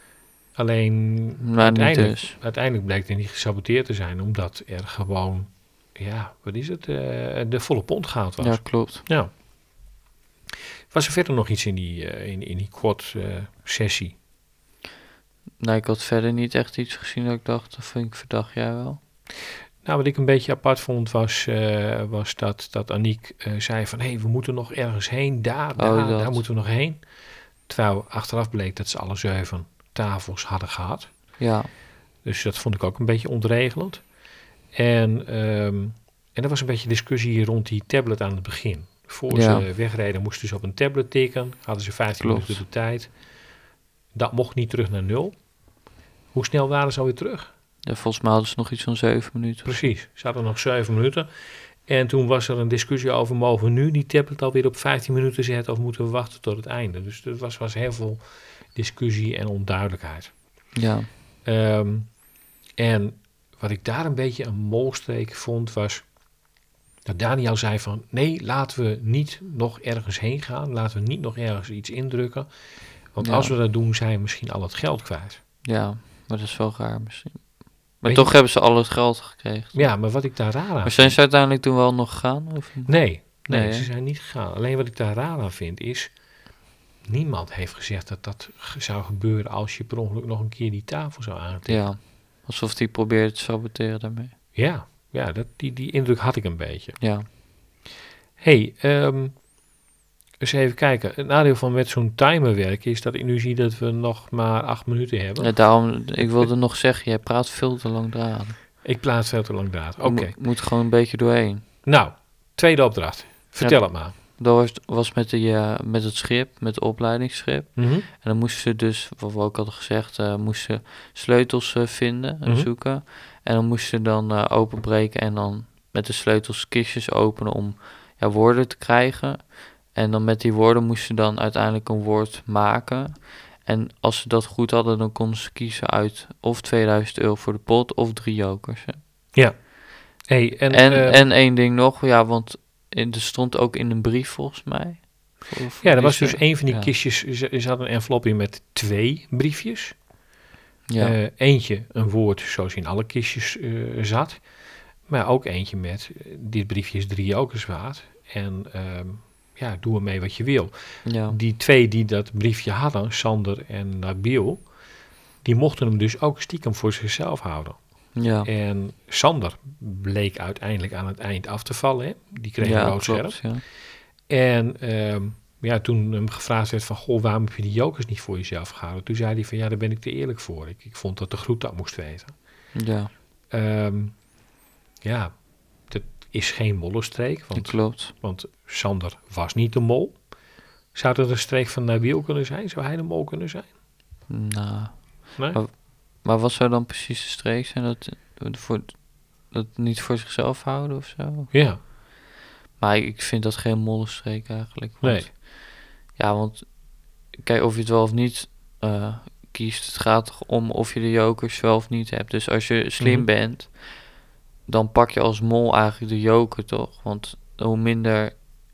Alleen maar niet uiteindelijk, dus. uiteindelijk bleek hij niet gesaboteerd te zijn, omdat er gewoon, ja, wat is het, eh, de volle pond gehaald was. Ja, klopt. Ja. Was er verder nog iets in die, eh, in, in die quad eh, sessie? Nee, Nou, ik had verder niet echt iets gezien dat ik dacht, dat vind ik verdacht, jij wel. Nou, wat ik een beetje apart vond was, eh, was dat, dat Aniek eh, zei van... hé, hey, we moeten nog ergens heen, daar, daar, Oh, dat. daar moeten we nog heen. Terwijl achteraf bleek dat ze alle zeven tafels hadden gehad. Ja, Dus dat vond ik ook een beetje ontregelend. En, ehm, en er was een beetje discussie hier rond die tablet aan het begin. Voor Ja. ze wegreden moesten ze op een tablet tikken. Hadden ze 15 Klopt. minuten de tijd. Dat mocht niet terug naar nul. Hoe snel waren ze alweer terug? ja, volgens mij hadden ze nog iets van zeven minuten. Precies, ze hadden nog 7 minuten. En toen was er een discussie over... mogen we nu die tablet alweer op 15 minuten zetten... of moeten we wachten tot het einde? Dus er was, was heel veel discussie en onduidelijkheid. Ja, Ehm, en wat ik daar een beetje een molstreek vond, was dat Daniel zei van... nee, laten we niet nog ergens heen gaan. Laten we niet nog ergens iets indrukken. Want Ja. als we dat doen, zijn we misschien al het geld kwijt. ja, maar dat is wel raar misschien. Maar Weet toch je- hebben ze al het geld gekregen. Ja, maar wat ik daar raar aan Maar zijn ze uiteindelijk toen wel nog gegaan? Of niet? Nee, nee, Nee, hè? ze zijn niet gegaan. Alleen wat ik daar raar aan vind is... niemand heeft gezegd dat dat ge- zou gebeuren... als je per ongeluk nog een keer die tafel zou aantikken. Ja, alsof die probeert te saboteren daarmee. Ja, ja dat, die, die indruk had ik een beetje. Ja, Hé, hey, ehm, eens even kijken. Het nadeel van met zo'n timer werken is dat ik nu zie dat we nog maar acht minuten hebben. ja daarom, ik wilde nog zeggen, jij praat veel te lang eraan. Ik plaats veel te lang draad. Oké. Je moet- moet gewoon een beetje doorheen. Nou, tweede opdracht. Vertel het maar. Dat was, was met, die, eh, met het schip, met het opleidingsschip. Mhm. En dan moesten ze dus, wat we ook hadden gezegd, eh, moesten ze sleutels eh, vinden en Mhm. zoeken. En dan moesten ze dan eh, openbreken en dan met de sleutels kistjes openen om ja, woorden te krijgen. En dan met die woorden moesten ze dan uiteindelijk een woord maken. En als ze dat goed hadden, dan konden ze kiezen uit of 2000 euro voor de pot of drie jokers. hè. Hey, en, En, en, eh, één ding nog, ja, want in- er stond ook in een brief volgens mij. Of ja, er was is dus één van die ja. kistjes. Er zat een envelop in met twee briefjes. Ja, Eh, eentje een woord zoals in alle kistjes eh, zat. Maar ook eentje met eh, dit briefje is drie jokers waard. En ehm, ja, doe ermee wat je wil. ja, Die twee die dat briefje hadden, Sander en Nabil, die mochten hem dus ook stiekem voor zichzelf houden. ja. En Sander bleek uiteindelijk aan het eind af te vallen. Hè? Die kreeg ja, een rood scherm. klopt, ja. En ehm, ja, toen hem gevraagd werd van, goh, waarom heb je die jokers niet voor jezelf gehouden? Toen zei hij van, ja, daar ben ik te eerlijk voor. Ik, ik vond dat de groet dat moest weten. Ja, Ehm, ja, dat is geen mollenstreek, dat want klopt. Want Sander was niet de mol. Zou dat een streek van Nabil kunnen zijn? Zou hij de mol kunnen zijn? Nou, Nee? Oh. maar wat zou dan precies de streek zijn? Dat, dat voor, dat niet voor zichzelf houden of zo? Ja, Maar ik, ik vind dat geen molle streek eigenlijk. want- nee. Ja, want kijk of je het wel of niet eh, kiest. Het gaat toch om of je de jokers wel of niet hebt. Dus als je slim Mhm. bent, dan pak je als mol eigenlijk de joker toch? Want hoe minder